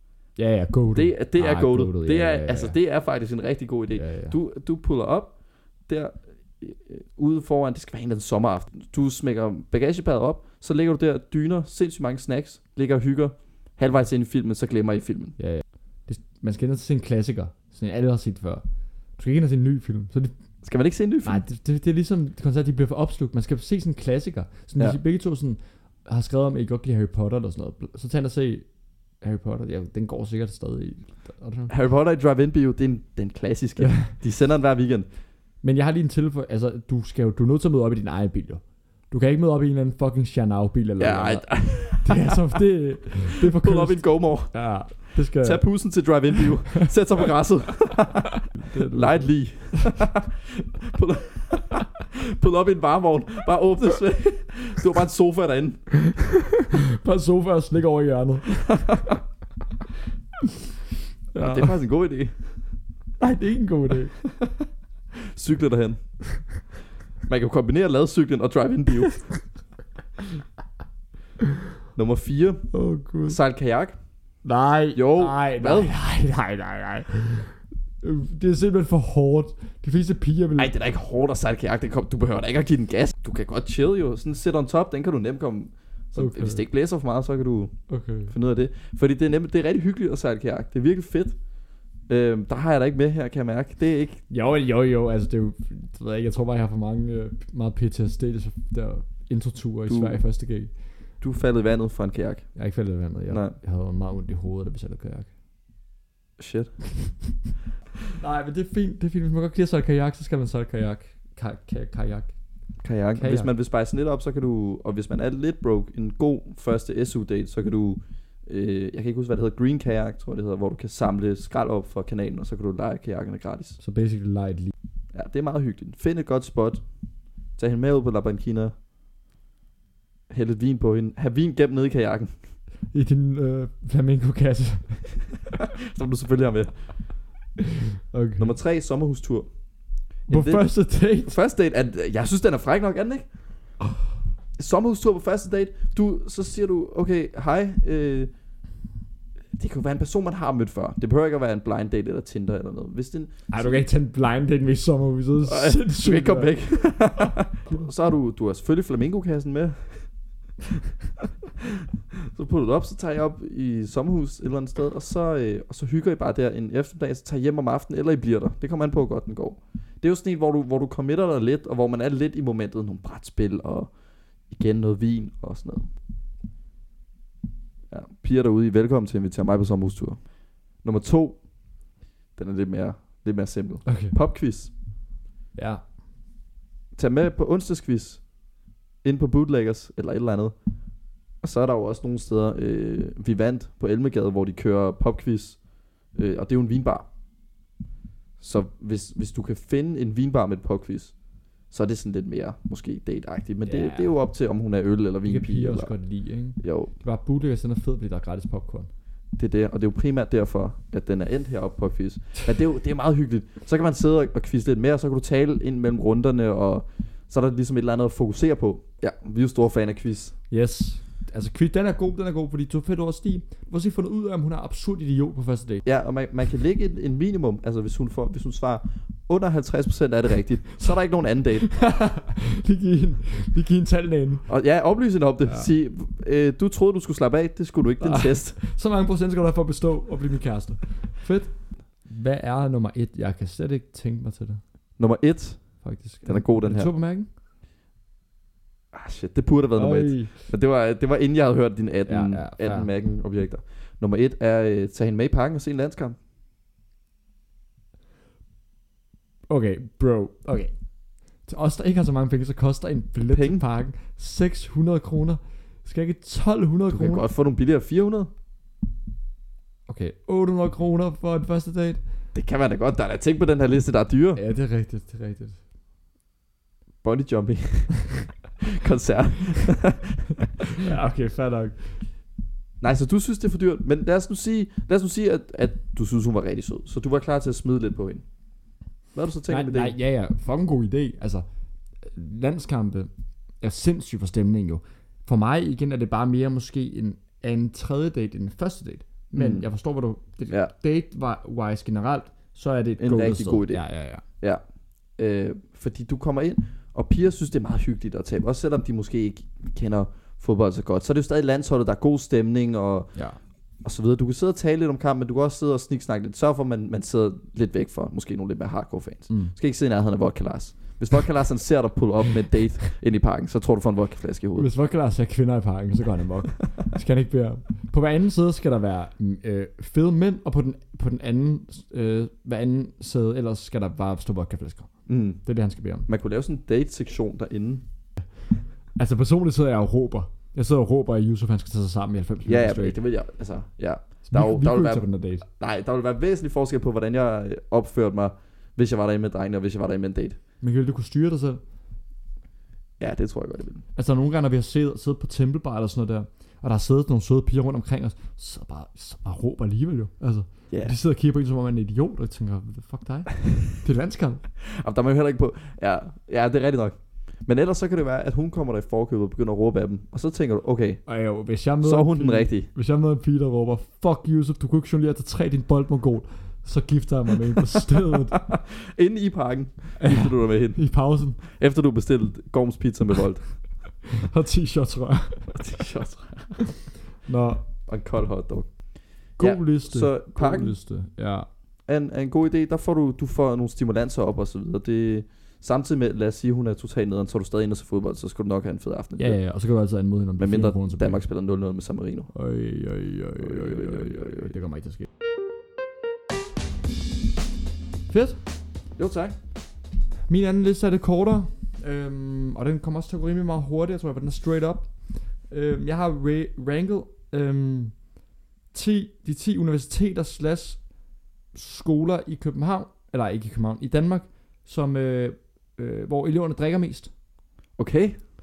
Ja, ja, go Det, er- det er Ah, goated. goated, Det ja, er, ja, ja. altså, det er faktisk en rigtig god idé. Ja, ja. Du, du puller op der øh, øh, ude foran, det skal være en eller anden sommeraften. Du smækker bagagepadet op, så ligger du der dyner, sindssygt mange snacks, ligger og hygger. Halvvejs ind i filmen, så glemmer I filmen. Ja, ja. Det, man skal ind og se en klassiker, sådan en alle har set før. Du skal ikke ind og se en ny film. Så det, Skal man ikke se en ny film? nej, det, det, det er ligesom det koncert, de bliver for opslugt. Man skal se sådan en klassiker. Så ja. Ja. hvis I begge to sådan, har skrevet om, at I godt kan lide Harry Potter eller sådan noget, så tag ind og se Harry Potter. Ja, den går sikkert stadig. Er det sådan? Harry Potter i Drive-In Bio, det er en, den klassiske. Ja. De sender den hver weekend. Men jeg har lige en tilføj. Altså, du, skal jo, du er nødt til at møde op i din egen bil, jo. Du kan ikke møde op i en eller anden fucking Chanel-bil. Eller Ja, noget. ej, det er, så, det, det er for pull op i køst. en gomor. Ja, det skal... Tag pusen til Drive-In Bio. Sæt sig på græsset. det er det. Light lige. pull, pull op i en varevogn. Bare åbne svæ- Det var bare en sofa derinde. Bare sofa og slik over i hjørnet. Ja. Det er faktisk en god idé. Nej, det er ikke en god idé. Cykle derhen. Man kan jo kombinere ladcyklen og drive-in bio. Nummer 4. Åh, oh, gud. Sejl kajak. Nej, Jo, nej, hvad? nej, nej, nej, nej, nej. Det er simpelthen for hårdt. De fleste piger vil... Nej, det er da ikke hårdt at sejle kajak. Det kom, du behøver da ikke at give den gas. Du kan godt chill jo. Sådan sit on top, den kan du nemt komme... Så Okay. okay. Hvis det ikke blæser for meget, så kan du Okay. finde ud af det. Fordi det er, nemt, det er rigtig hyggeligt at sejle kajak. Det er virkelig fedt. Øhm, der har jeg da ikke med her, kan jeg mærke. Det er ikke... Jo, jo, jo, altså det er jo... Det ved jeg, ikke, jeg tror bare, jeg har for mange, øh, meget PTSD, det er så- der introture i Du- Sverige første gang. Du faldt i vandet fra en kajak. Jeg er ikke faldet i vandet. Jeg, Nej. jeg havde meget ondt i hovedet, da vi sejlede kajak. Shit. Nej, men det er fint. Det er fint. Hvis man godt kan lide at sejle kajak, så skal man sejle kajak. Ka- ka- kajak. Kajak. Kajak. kajak. Hvis man vil spejse den lidt op, så kan du, og hvis man er lidt broke, en god første SU-date, så kan du, øh, jeg kan ikke huske, hvad det hedder, Green Kajak, tror jeg det hedder, hvor du kan samle skrald op fra kanalen, og så kan du lege kajakkerne gratis. Så basically light lige. Ja, det er meget hyggeligt. Find et godt spot. Tag hende med ud på La Banquina. Hæld lidt vin på hende. Hav vin gemt nede i kajakken, I din øh, flamingo-kasse. som du selvfølgelig har med. Okay. Nummer 3, sommerhustur. En På ven- første date. På første date, at, jeg synes, den er fræk nok, er den ikke? Sommerhustur på første date. Du, så siger du, okay, hej. Øh, det kan jo være en person, man har mødt før. Det behøver ikke at være en blind date eller Tinder eller noget. Hvis den, Ej, du kan ikke tage en blind date med i sommerhuset. Det er Ej, sindssygt, du kan ikke komme mand. væk. så har du, du har selvfølgelig flamingokassen med. så putter du op, så tager jeg op i sommerhus et eller andet sted, og så, øh, og så hygger I bare der en eftermiddag, så tager I hjem om aftenen, eller I bliver der. Det kommer an på, hvor godt den går. Det er jo sådan en, hvor du, hvor du committer dig lidt, og hvor man er lidt i momentet. Nogle brætspil, og igen noget vin, og sådan noget. Ja, piger derude, I er velkommen til at invitere mig på sommerhustur. Nummer to, den er lidt mere, lidt mere simpel. Okay. Popquiz. Ja. Tag med på onsdagsquiz ind på Bootleggers eller et eller andet. Og så er der jo også nogle steder, øh, vi vandt på Elmegade, hvor de kører popquiz. Øh, og det er jo en vinbar. Så hvis, hvis du kan finde en vinbar med et popquiz, så er det sådan lidt mere måske date Men Ja. det, det er jo op til, om hun er øl eller Vi kan vinpige. piger også Eller, godt lide, ikke? jo, Det var bootlegger sender fed, fordi der er gratis popcorn. det er det. Og det er jo primært derfor, at den er endt heroppe på quiz. Men det er jo det er meget hyggeligt. Så kan man sidde og, og quizze lidt mere, og så kan du tale ind mellem runderne, og så er der ligesom et eller andet at fokusere på. Ja, vi er jo store fan af quiz. Yes. Altså, quiz, den er god, den er god, fordi du har fedt over Stig. Du har sikkert fundet ud af, om hun er absurd idiot på første date. Ja, og man, man kan lægge en, en minimum, altså hvis hun, får, hvis hun svarer under 50% er det rigtigt, så er der ikke nogen anden date. lige give hende, lige give hende tallene inde. Og ja, oplys hende om det. Ja. Ja. Ah. Sige, øh, du troede, du skulle slappe af, det skulle du ikke, det er en Nej. test. Så mange procent skal du have for at bestå og blive min kæreste. Fedt. Hvad er nummer et? Jeg kan slet ikke tænke mig til det, Nummer 1, faktisk. den er god den det her. tur på mærken? Ah shit, det burde have været nummer 1. Øj. Men det var, det var inden jeg havde hørt dine 18, Ja, ja, ja, ja, fair. 18 mærken objekter. Nummer et er øh, tage hende med i parken og se en landskamp. Okay, bro. Okay. Til os, der ikke har så mange penge, så koster en billet Penge? til parken 600 kroner. Skal ikke 1200 Du kan kroner? godt få nogle billigere 400. Okay, 800 kroner for en første date. Det kan man da godt. Der er da ting på den her liste, der er dyre. Ja, det er rigtigt, det er rigtigt. Body jumping. Koncert. Ja, okay, fair nok. Nej, så du synes, det er for dyrt. Men lad os nu sige, lad os nu sige at, at du synes, hun var rigtig sød. Så du var klar til at smide lidt på hende. Hvad har du så tænkt Nej, med det? nej, ja, ja. Fucking god idé. Altså, landskampe er sindssygt for stemning jo. For mig igen er det bare mere måske en, en tredje date end en første date. Men Mm. jeg forstår, hvad du... Det, Ja. Date-wise generelt, så er det et En golden rigtig sted. god idé. Ja, ja, ja. Ja. Øh, fordi du kommer ind, og piger synes, det er meget hyggeligt at tabe. Også selvom de måske ikke kender fodbold så godt. Så er det jo stadig landsholdet, der er god stemning, og ja. og så videre. Du kan sidde og tale lidt om kampen, men du kan også sidde og sniksnakke lidt. Sørg for, at man, man sidder lidt væk fra måske nogle lidt mere hardcore fans. Mm. Du skal ikke sidde i nærheden af vodka Lars. Hvis vodka Lars han ser dig pulle op med et date ind i parken, så tror du får en vodkaflaske i hovedet. Hvis folk lader sig kvinder i parken, så går han amok. Det skal han ikke bede om. På hver anden side skal der være mm, øh, fede mænd, og på den, på den anden, øh, hver anden side, ellers skal der bare stå vodkaflasker. Mm. Det er det, han skal bede om. Man kunne lave sådan en date-sektion derinde. Altså personligt sidder jeg og råber. Jeg sidder og råber, at Yusuf han skal tage sig sammen i 90 Ja, minutter ja, straight. det vil jeg. Altså, ja. Der Der vi, er jo- vi der vil kunne være- ikke tage på den der date. Nej, der vil være væsentlig forskel på, hvordan jeg øh, opførte mig, hvis jeg var derinde med drengene, og hvis jeg var derinde med en date. Men ville du kunne styre dig selv? Ja, det tror jeg godt, jeg vil. Altså nogle gange, når vi har siddet, siddet på Tempelbar eller sådan noget der, og der har siddet nogle søde piger rundt omkring os, så bare, så bare råber alligevel jo. Altså, Ja. de sidder og kigger på en, som om man er en idiot, og jeg tænker, fuck dig. Det er landskamp. Og der er man jo heller ikke på. Ja, ja, det er rigtigt nok. Men ellers så kan det være, at hun kommer der i forkøbet og begynder at råbe af dem. Og så tænker du, okay, Og jo, hvis jeg møder så er en hun den pige- rigtige. Hvis jeg møder en pige, der råber, fuck Yusuf, du kunne ikke jonglere til tre din bold, mongol, så gifter jeg mig med en på stedet Inde i parken gifter du dig med hende i pausen. Efter du har bestilt Gorms pizza med vold Og t-shirt, tror jeg. Nå, Og en kold hotdog god Ja, liste. Så god pakken liste. Ja. er en, er en god idé Der får du, du får nogle stimulanser op og så videre Det, Samtidig med, lad os sige, hun er totalt nederen Så er du stadig inde og se fodbold Så skal du nok have en fed aften ja, ja, ja, og så kan du altid anmode hende om Men mindre 400 kroner tilbage. Danmark spiller 0-0 med San Marino Øj, øj, øj, øj, øj, øj, øj, øj, det kommer ikke til at ske. Fedt. Jo tak Min anden liste er det kortere, øhm, og den kommer også til at gå rimelig meget hurtigt. Jeg tror, at den er straight up. Øhm, jeg har ra- ranket øhm, 10, de 10 universiteter slash skoler i København, eller ikke i København, i Danmark, som, øh, øh, hvor eleverne drikker mest. Okay,